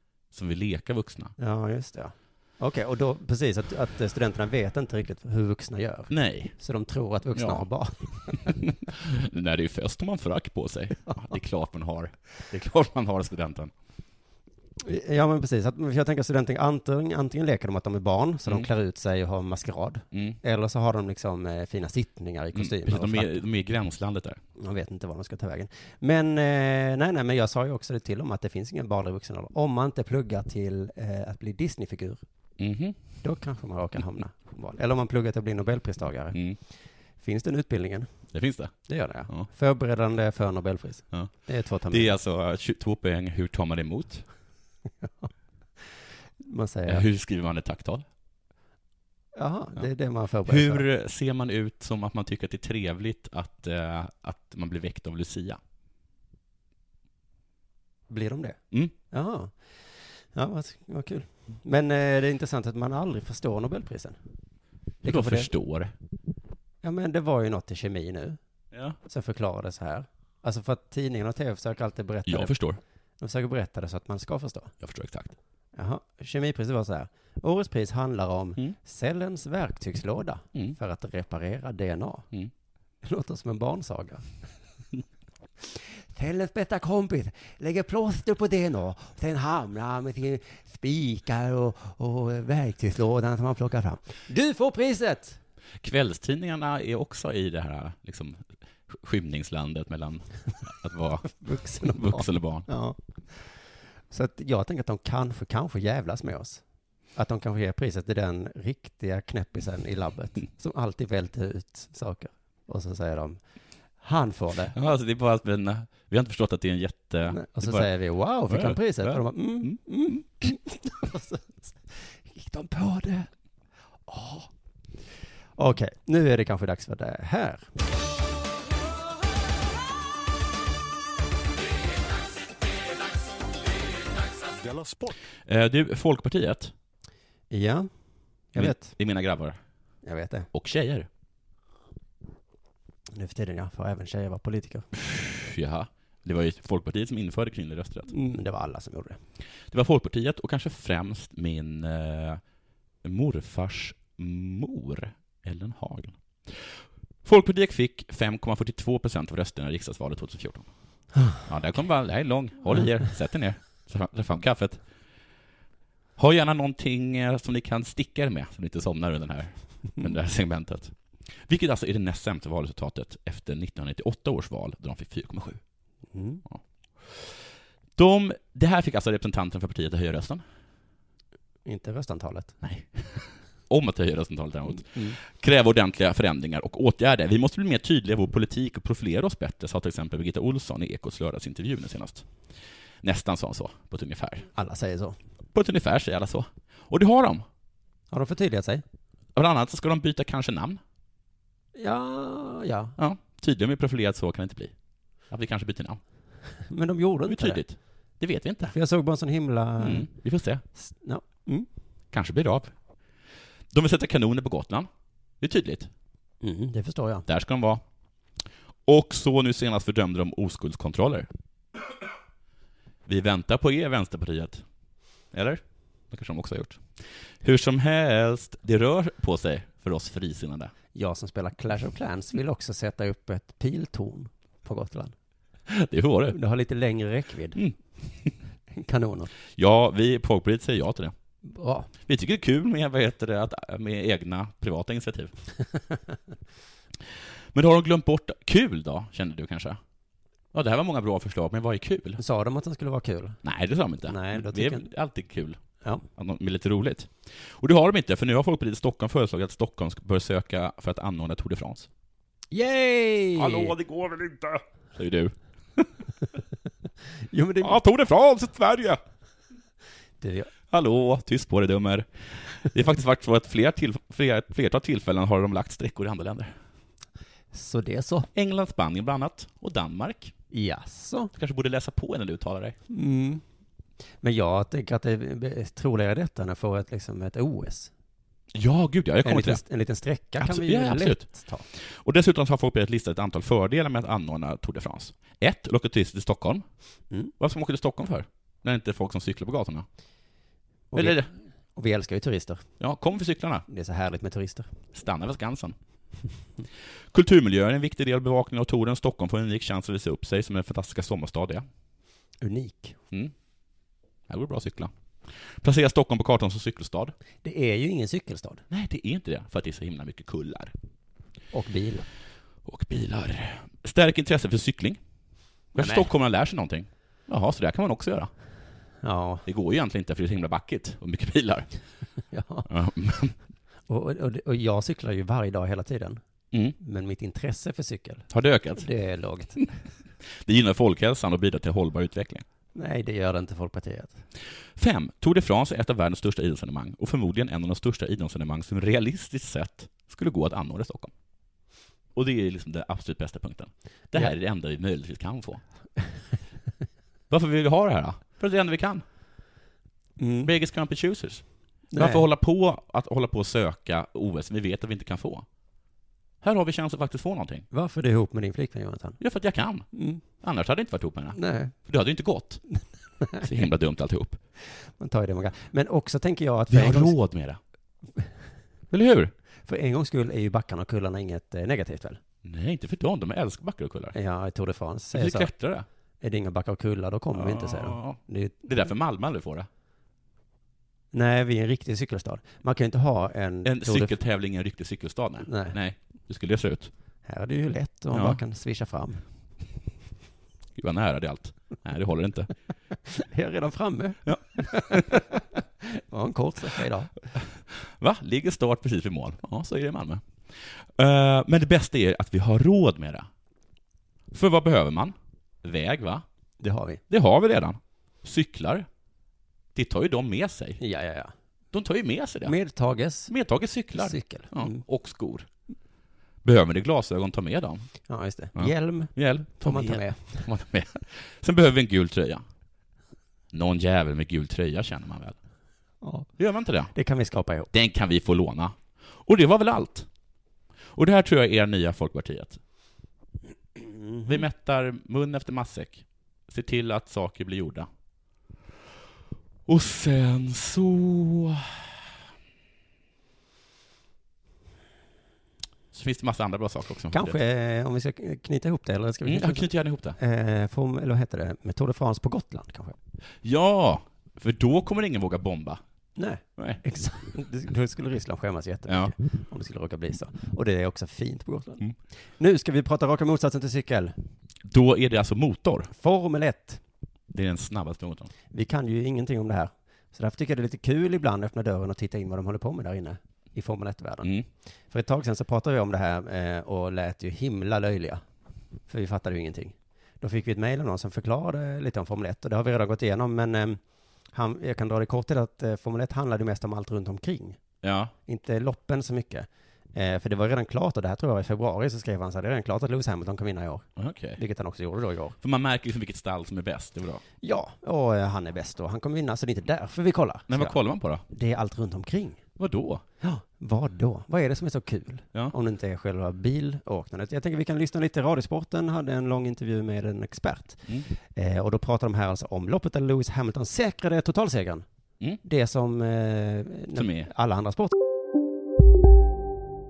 som vill leka vuxna. Ja, just det. ja. Okej, och då precis att, att studenterna vet inte riktigt hur vuxna gör. Nej. Så de tror att vuxna Ja. har bal. När det är fest har man frack på sig. Ja, det är klart man har. Det är klart man har studenten. Ja, men precis. Att, för jag tänker att studenter antingen, antingen leker de att de är barn, så Mm. de klär ut sig och har maskerad. Mm. Eller så har de liksom eh, fina sittningar i Mm, kostymer. precis, och de, frack. är, de är i gränslandet där. Man vet inte var de ska ta vägen. Men, eh, nej, nej, men jag sa ju också det till om att det finns ingen bal i vuxen ålder. Om man inte pluggar till eh, att bli Disney-figur, Mhm. då kanske man råkar hamna på bal. Eller om man pluggar till att bli Nobelpristagare. Mm. Finns den utbildningen? Det finns det. Det gör det, Ja. ja. Förberedande för Nobelpris. Ja. Det är två terminer. Det är alltså eh, 22 poäng, hur tar man emot? Man Eh, säger, Hur skriver man ett tacktal? jaha, Ja. det är det man förbereder för. Hur ser man ut som att man tycker att det är trevligt att, eh, att man blir väckt av Lucia? Blir de det? Mm. Jaha. Ja, vad, vad kul. Men eh, det är intressant att man aldrig förstår Nobelprisen. Det kanske förstår. Ja, men det var ju något i kemi nu. Ja. Sen förklarades här. Alltså för att tidningarna och tv försöker alltid berätta Jag det. förstår. De försöker berätta det så att man ska förstå. Jag förstår exakt. Jaha, kemipriset var så här. Årets pris handlar om Mm. cellens verktygslåda Mm. för att reparera DNA. Mm. Det låter som en barnsaga. Cellens bästa kompis lägger plåster på DNA, sen hamrar han med sin spikar och, och verktygslådan som han plockar fram. Du får priset! Kvällstidningarna är också i det här liksom, skymningslandet mellan att vara Vuxen och barn. vuxen och barn. Ja. Så att jag tänker att de kanske, kanske jävlas med oss. Att de kanske ger priset till den riktiga knäppisen i labbet som alltid välter ut saker. Och så säger de, han får det. Ja, alltså det är bara att men, vi har inte förstått att det är en jätte... Nej, Och det så är bara, säger vi, wow, fick han Ja, priset? ja. Och de bara, mm, mm. Och så gick de på det. Åh. Okej, nu är det kanske dags för det här. Della Sport! eh, du, Folkpartiet, Ja, jag Vi- vet. det är mina grabbar. Jag vet det. Och tjejer. Nu för tiden ja, får även tjejer vara politiker. Pff, Jaha. Det var ju Folkpartiet som införde kvinnlig rösträtt. Men det var alla som gjorde det. Det var Folkpartiet och kanske främst min eh, morfars mor, Ellen Hagel. Folkpartiet fick 5,42 procent av rösterna i riksdagsvalet 2014. Ja, där kom bara, det här är lång. Håll i er, sätt er ner. Ta fram- Ta fram kaffet. Ha gärna någonting eh, som ni kan sticka er med, så ni inte somnar under, den här, under det här segmentet. Vilket alltså är det näst sämsta valresultatet efter 1998 års val, där de fick 4,7. Mm. De, det här fick alltså representanten för partiet att höja rösten. Inte röstantalet. Nej. Mm. Om att höja röstantalet däremot. Kräva ordentliga förändringar och åtgärder. Vi måste bli mer tydliga i vår politik och profilera oss bättre, sa till exempel Birgitta Olsson i Ekots lördagsintervju nu senast. Nästan sa hon så, på ett ungefär. Alla säger så. På ett ungefär säger alla så. Och det har de. Har de förtydligat sig? Bland annat så ska de byta kanske namn. Ja, ja. Ja, tydligare med profilerat så kan det inte bli. Att vi kanske byter namn. Men de gjorde Det blir inte det. tydligt. Det vet vi inte. För jag såg bara en sån himla... Mm, vi får se. s- Ja. Mm. Kanske blir det av. De vill sätta kanoner på Gotland. Det är tydligt. Mm, det förstår jag. Där ska de vara. Och så nu senast fördömde de oskuldskontroller. Vi väntar på er, Vänsterpartiet. Eller? Det kanske de också har gjort. Hur som helst, det rör på sig för oss frisinnade. Jag som spelar Clash of Clans vill också sätta upp ett piltorn på Gotland. Det får du. Det har lite längre räckvidd. Mm. än Kanoner. Ja, vi i Folkpartiet säger ja till det. Bra. Vi tycker det är kul med, vad heter det, att, med egna privata initiativ. Men då har de glömt bort, kul då, kände du kanske? Ja, det här var många bra förslag, men vad är kul? Sa de att den skulle vara kul? Nej, det sa de inte. Nej, då det är tycker jag- alltid kul. Ja. Att de är lite roligt. Och det har de inte, för nu har Folkpartiet i Stockholm föreslagit att Stockholm bör söka för att anordna Tour de France. Yay! det går väl inte? Säger du. Jo, men det... Ja, Tour de France i Sverige! det Hallå, tyst på dig dummer. Det har faktiskt varit så att fler till, fler, flertal tillfällen har de lagt sträckor i andra länder. så det är så. England, Spanien bland annat, och Danmark. Jaså? Du kanske borde läsa på innan du uttalar dig. Mm. Men jag tänker att det är troligare detta än att få ett, liksom, ett OS. Ja, gud ja, jag En kommer till liten, det. en liten sträcka Absolut, kan vi ju ja, absolut. lätt ta. Och dessutom så har Folkpartiet listat ett antal fördelar med att anordna Tour de France. Ett, locka turister till Stockholm. Mm. Varför ska man åka till Stockholm för? När det inte är folk som cyklar på gatorna. Och Eller, vi, och vi älskar ju turister. Ja, kom för cyklarna. Det är så härligt med turister. Stanna vid Skansen. Kulturmiljö är en viktig del av bevakningen av touren. Stockholm får en unik chans att visa upp sig som den fantastiska sommarstad det är. Unik. Mm. Här går det bra att cykla. Placera Stockholm på kartan som cykelstad. Det är ju ingen cykelstad. Nej, det är inte det, för att det är så himla mycket kullar. Och bil. Och bilar. Stärk intresset för cykling. Kanske stockholmarna lär sig någonting. Jaha, så där kan man också göra. Ja, Det går ju egentligen inte för det är så himla backigt och mycket bilar. ja. Ja, men- Och, och, och- och jag cyklar ju varje dag hela tiden. Mm. Men mitt intresse för cykel, Har det ökat? det är lågt. Det gynnar folkhälsan och bidrar till hållbar utveckling. Nej, det gör det inte Folkpartiet. 5. Tour de France är ett av världens största idrottsevenemang och förmodligen en av de största idrottsevenemang som realistiskt sett skulle gå att anordna i Stockholm. Och det är liksom den absolut bästa punkten. Det här Ja. är det enda vi möjligtvis kan få. Varför vill vi ha det här då? För att det är det enda vi kan. Mm. Biggest Grumpy Choosers. Nej. Varför hålla på att hålla på och söka OS vi vet att vi inte kan få? Här har vi chansen att faktiskt få någonting. Varför är du ihop med din flickvän Jonathan? Ja, för att jag kan. Mm. Annars hade jag inte varit ihop med henne. Nej, För det hade ju inte gått. Så himla dumt alltihop. man tar ju det man kan. Men också tänker jag att Vi för har en, gångs, råd med det. Eller hur? för en gångs skull är ju backarna och kullarna inget eh, negativt väl? Nej, inte för dem. De älskar backar och kullar. Ja, i Tour de France Det är säger så. klättrare. Är det inga backar och kullar, då kommer vi inte, säger de. Ja. Det är, Det är därför Malmö aldrig får det. nej, vi är en riktig cykelstad. Man kan ju inte ha en... En Tour de- cykeltävling i en riktig cykelstad, nej. Nej. Nej, det skulle det se ut. Här är det ju lätt om Ja. man bara kan swisha fram. Gud vad nära det är allt. Nej, det håller inte. Jag är redan framme. Ja. det var en kort sträcka idag. Va? Ligger start precis vid mål? Ja, så är det i Malmö. Eh, men det bästa är att vi har råd med det. För vad behöver man? Väg, va? Det har vi. Det har vi redan. Cyklar. Det tar ju de med sig. Ja, ja, ja. De tar ju med sig det. Medtages. Medtaget cyklar. Cykel. Ja. Mm. Och skor. Behöver ni glasögon, ta med dem. Ja, just det. Ja. Hjälm Hjälp, får man ta med. Får man ta med. Sen behöver vi en gul tröja. Någon jävel med gul tröja känner man väl? Ja. Gör man inte det? Det kan vi skapa ihop. Den kan vi få låna. Och det var väl allt. Och det här tror jag är nya Folkpartiet. Vi mättar mun efter matsäck. Ser till att saker blir gjorda. Och sen så... Så finns det massa andra bra saker också. Kanske eh, om vi ska knyta ihop det, eller ska vi Mm, knyta jag ihop det? knyter gärna ihop det. Eh, form, eller vad heter det? Med Tour de France på Gotland kanske? Ja! För då kommer ingen våga bomba. Nej, Nej. exakt. Då skulle Ryssland skämmas jättemycket om det skulle råka bli så. Och det är också fint på Gotland. Mm. Nu ska vi prata raka motsatsen till cykel. Då är det alltså motor. Formel 1. Det är den snabbaste motorn. Vi kan ju ingenting om det här. Så därför tycker jag det är lite kul ibland att öppna dörren och titta in vad de håller på med där inne i Formel 1-världen. Mm. För ett tag sedan så pratade vi om det här eh, och lät ju himla löjliga. För vi fattade ju ingenting. Då fick vi ett mejl av någon som förklarade lite om Formel 1 och det har vi redan gått igenom men eh, han, jag kan dra det kort till att eh, Formel 1 handlade ju mest om allt runt omkring. Ja. Inte loppen så mycket. Eh, för det var redan klart och det här tror jag var i februari så skrev han så här, det är redan klart att Lewis Hamilton kan vinna i år. Okej. Vilket han också gjorde då igår. För man märker liksom vilket stall som är bäst. Det är bra. Ja, och eh, han är bäst och han kommer vinna så det är inte därför vi kollar. Men Så vad kollar man på då? Det är allt runt omkring. Vad då? Ja, vad då? Vad är det som är så kul? Ja. Om det inte är själva bilåkandet. Jag tänker vi kan lyssna lite. Radiosporten hade en lång intervju med en expert. Mm. Eh, och då pratar de här alltså om loppet där Lewis Hamilton säkrade totalsegern. Mm. Det som, eh, Som är? alla andra sporter.